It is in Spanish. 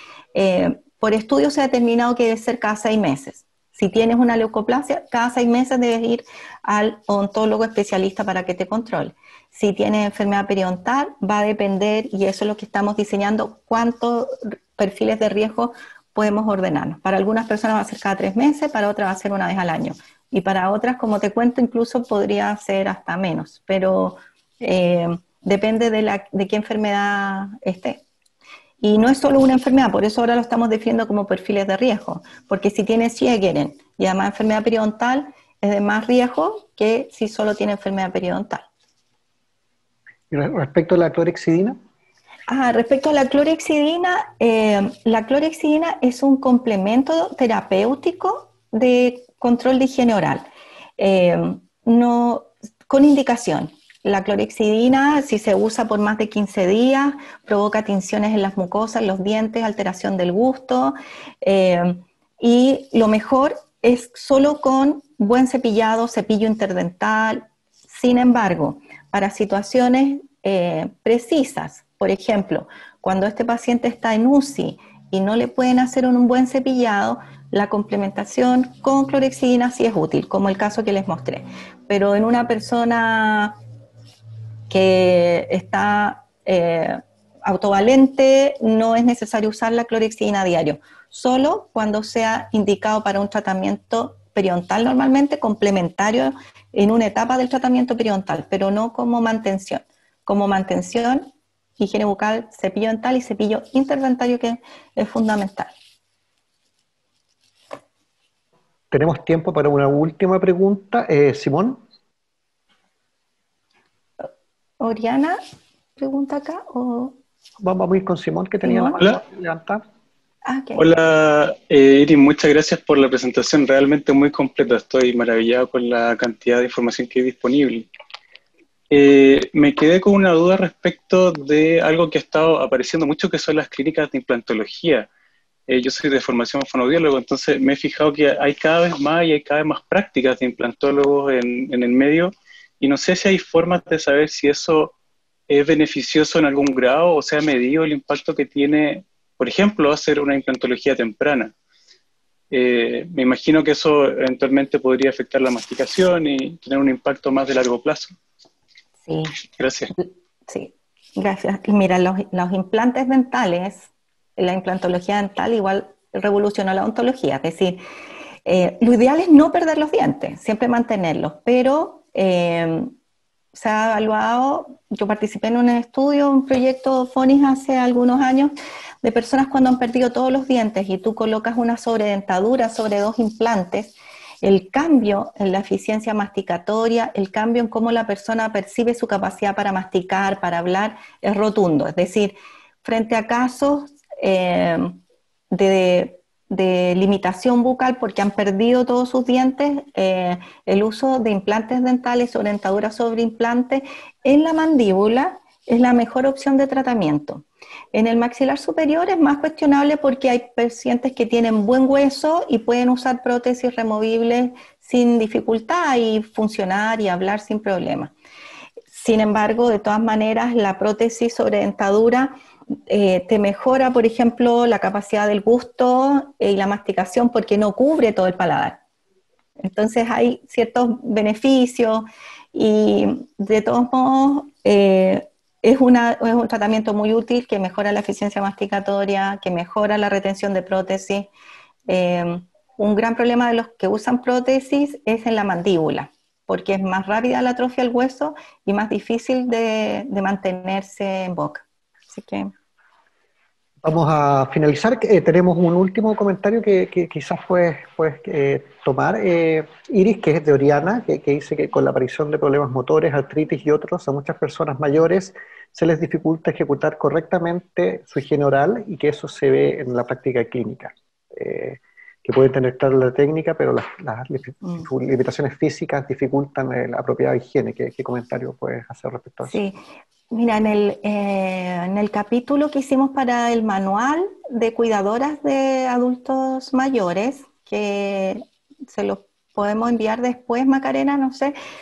eh, por estudio se ha determinado que debe ser cada seis meses. Si tienes una leucoplasia, cada seis meses debes ir al odontólogo especialista para que te controle. Si tienes enfermedad periodontal, va a depender, y eso es lo que estamos diseñando, cuántos perfiles de riesgo podemos ordenarnos. Para algunas personas va a ser cada tres meses, para otras va a ser una vez al año. Y para otras, como te cuento, incluso podría ser hasta menos, pero eh, depende de, la, de qué enfermedad esté. Y no es solo una enfermedad, por eso ahora lo estamos definiendo como perfiles de riesgo, porque si tiene Sjögren y además enfermedad periodontal, es de más riesgo que si solo tiene enfermedad periodontal. Respecto a la clorexidina? Ah, respecto a la clorexidina, eh, la clorexidina es un complemento terapéutico de control de higiene oral, eh, no, con indicación. La clorexidina, si se usa por más de 15 días, provoca tinciones en las mucosas, los dientes, alteración del gusto. Eh, y lo mejor es solo con buen cepillado, cepillo interdental. Sin embargo, para situaciones eh, precisas, por ejemplo, cuando este paciente está en UCI y no le pueden hacer un buen cepillado, la complementación con clorexidina sí es útil, como el caso que les mostré. Pero en una persona que está eh, autovalente, no es necesario usar la clorexidina a diario, solo cuando sea indicado para un tratamiento periodontal normalmente, complementario en una etapa del tratamiento periodontal, pero no como mantención. Como mantención, higiene bucal, cepillo dental y cepillo interdentario que es fundamental. Tenemos tiempo para una última pregunta. Eh, Simón. Oriana pregunta acá o... Vamos a ir con Simón que tenía la mano levantada. Ah, Hola, eh, Iris, muchas gracias por la presentación, realmente muy completa. Estoy maravillado con la cantidad de información que hay disponible. Eh, me quedé con una duda respecto de algo que ha estado apareciendo mucho, que son las clínicas de implantología. Eh, yo soy de formación fonoaudiólogo, entonces me he fijado que hay cada vez más y hay cada vez más prácticas de implantólogos en, en el medio y no sé si hay formas de saber si eso es beneficioso en algún grado o sea medido el impacto que tiene, por ejemplo, hacer una implantología temprana. Eh, me imagino que eso eventualmente podría afectar la masticación y tener un impacto más de largo plazo. Sí. Gracias. Sí, gracias. Mira, los, los implantes dentales, la implantología dental igual revolucionó la odontología, es decir, eh, lo ideal es no perder los dientes, siempre mantenerlos, pero eh, se ha evaluado, yo participé en un estudio, un proyecto FONIS hace algunos años, de personas cuando han perdido todos los dientes y tú colocas una sobredentadura sobre dos implantes, el cambio en la eficiencia masticatoria, el cambio en cómo la persona percibe su capacidad para masticar, para hablar, es rotundo. Es decir, frente a casos eh, de de limitación bucal porque han perdido todos sus dientes, eh, el uso de implantes dentales o dentaduras sobre implantes en la mandíbula es la mejor opción de tratamiento. En el maxilar superior es más cuestionable porque hay pacientes que tienen buen hueso y pueden usar prótesis removibles sin dificultad y funcionar y hablar sin problema. Sin embargo, de todas maneras, la prótesis sobre dentadura eh, te mejora, por ejemplo, la capacidad del gusto y la masticación porque no cubre todo el paladar. Entonces hay ciertos beneficios y de todos modos eh, es, un tratamiento muy útil que mejora la eficiencia masticatoria, que mejora la retención de prótesis. Eh, un gran problema de los que usan prótesis es en la mandíbula, porque es más rápida la atrofia del hueso y más difícil de mantenerse en boca. Así que... Vamos a finalizar. Eh, tenemos un último comentario que, quizás puedes, eh, tomar, eh, Iris, que es de Oriana, que, dice que con la aparición de problemas motores, artritis y otros, a muchas personas mayores se les dificulta ejecutar correctamente su higiene oral y que eso se ve en la práctica clínica. que pueden tener clara la técnica, pero las, mm. limitaciones físicas dificultan la apropiada higiene. ¿Qué, comentario puedes hacer respecto a eso? Sí, Mira, en el, eh, en el capítulo que hicimos para el manual de cuidadoras de adultos mayores, que se lo podemos enviar después, Macarena, no sé,